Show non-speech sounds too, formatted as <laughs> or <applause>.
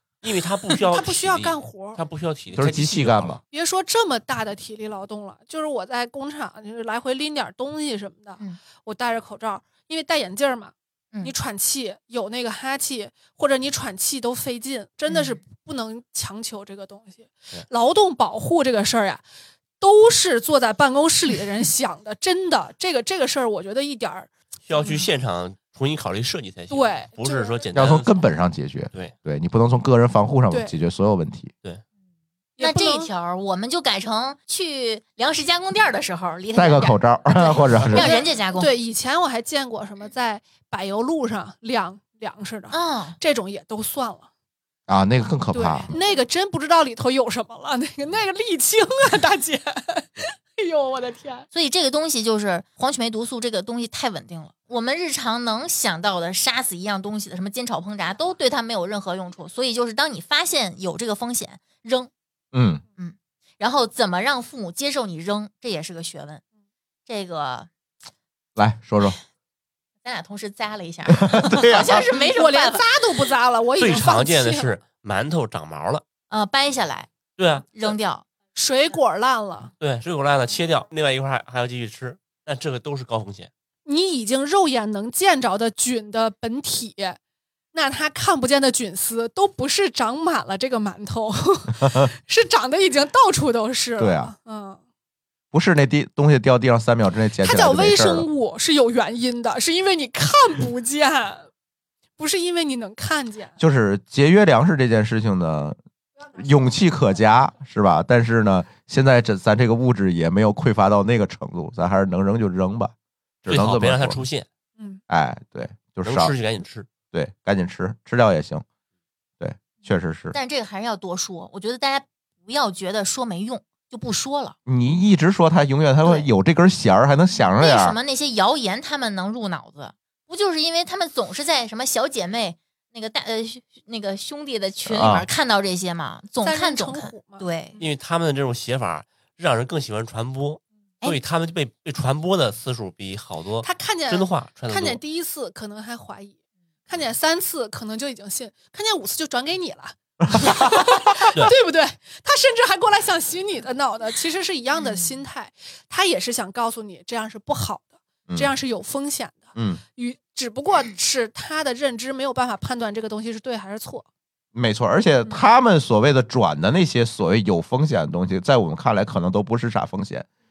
因为他不 <laughs> 需要他不需要体力干活儿他不需要体力，都他是机器干吧？？别说这么大的体力劳动了，就是我在工厂，就是来回拎点东西什么的，嗯我戴着口罩，因为戴眼镜儿嘛，嗯你喘气有那个哈气，或者你喘气都费劲，真的是嗯不能强求这个东西。对劳动保护这个事儿呀，都是坐在办公室里 <laughs> 的人想的，真的，这个这个事儿，我觉得一点儿需要去现场重新考虑设计才嗯行。对不就是说简单要从根本上解决。对对你不能从个人防护上对解决所有问题。也那不这一能条儿我们就改成去粮食加工店儿的时候离他戴远个点儿口罩，或者让 <laughs> 是人家加工。，对，以前我还见过什么在柏油路上晾粮食的，嗯，这种也都算了。啊，那个更可对怕。，那个真不知道里头有什么了，那个那个沥青啊，大姐， <laughs> 哎呦我的天，所以这个东西就是黄曲霉毒素这个东西太稳定了。我们日常能想到的杀死一样东西的，什么煎炒烹炸，都对它没有任何用处。所以就是当你发现有这个风险，扔，嗯，然后怎么让父母接受你扔，这也是个学问。这个来说说，咱俩同时咂了一下，对呀好像是没什我么连办扎法。都不扎了，我已经最常放弃见的了是馒头长毛了，呃，掰下来对啊，扔掉，水果烂了，对，水果烂了切掉，另外一块还还要继续吃，但这个都是高风险。你已经肉眼能见着的菌的本体。那它看不见的菌丝都不是长满了这个馒 <laughs> 头，是长得已经到处都是了。对啊，嗯，不是那地东西掉地上三秒之内捡它起来叫就没微事儿生了。物是有原因的，是因为你看不见，不是因为你能看见。就是节约粮食这件事情呢，勇气可嘉，是吧？但是呢，现在这咱这个物质也没有匮乏到那个程度，咱还是能扔就扔吧，只最能好这别让它么出说。现，嗯，哎，对，就能是少吃就赶紧吃。对，赶紧吃，吃掉也行。对，确实是。但这个还是要多说。我觉得大家不要觉得说没用就不说了。你一直说它永远它会对有这根弦儿，还能想着为点什儿。么那些谣言他们能入脑子？不就是因为他们总是在什么小姐妹那个大呃兄那个兄弟的群里啊面看到这些嘛，总三人看总成看虎。嘛，对，因为他们的这种写法让人更喜欢传播，哎所以他们被被传播的次数比好多他看见哦真话传的看见多。第一次可能还怀疑，看嗯见三次可能就已经信，看见五次就转给你 <laughs> 了，对对不对？他甚至还过来想洗你的脑袋，其实是一样嗯的心态，他也是想告诉你这样是不好的，嗯这样是有风险的。嗯，与只不过是他的认知没有办法判断这个东西是对还是错，没错。而嗯且他们所谓的转的那些所谓有风险的东西，在我们看来可能都不是啥风险，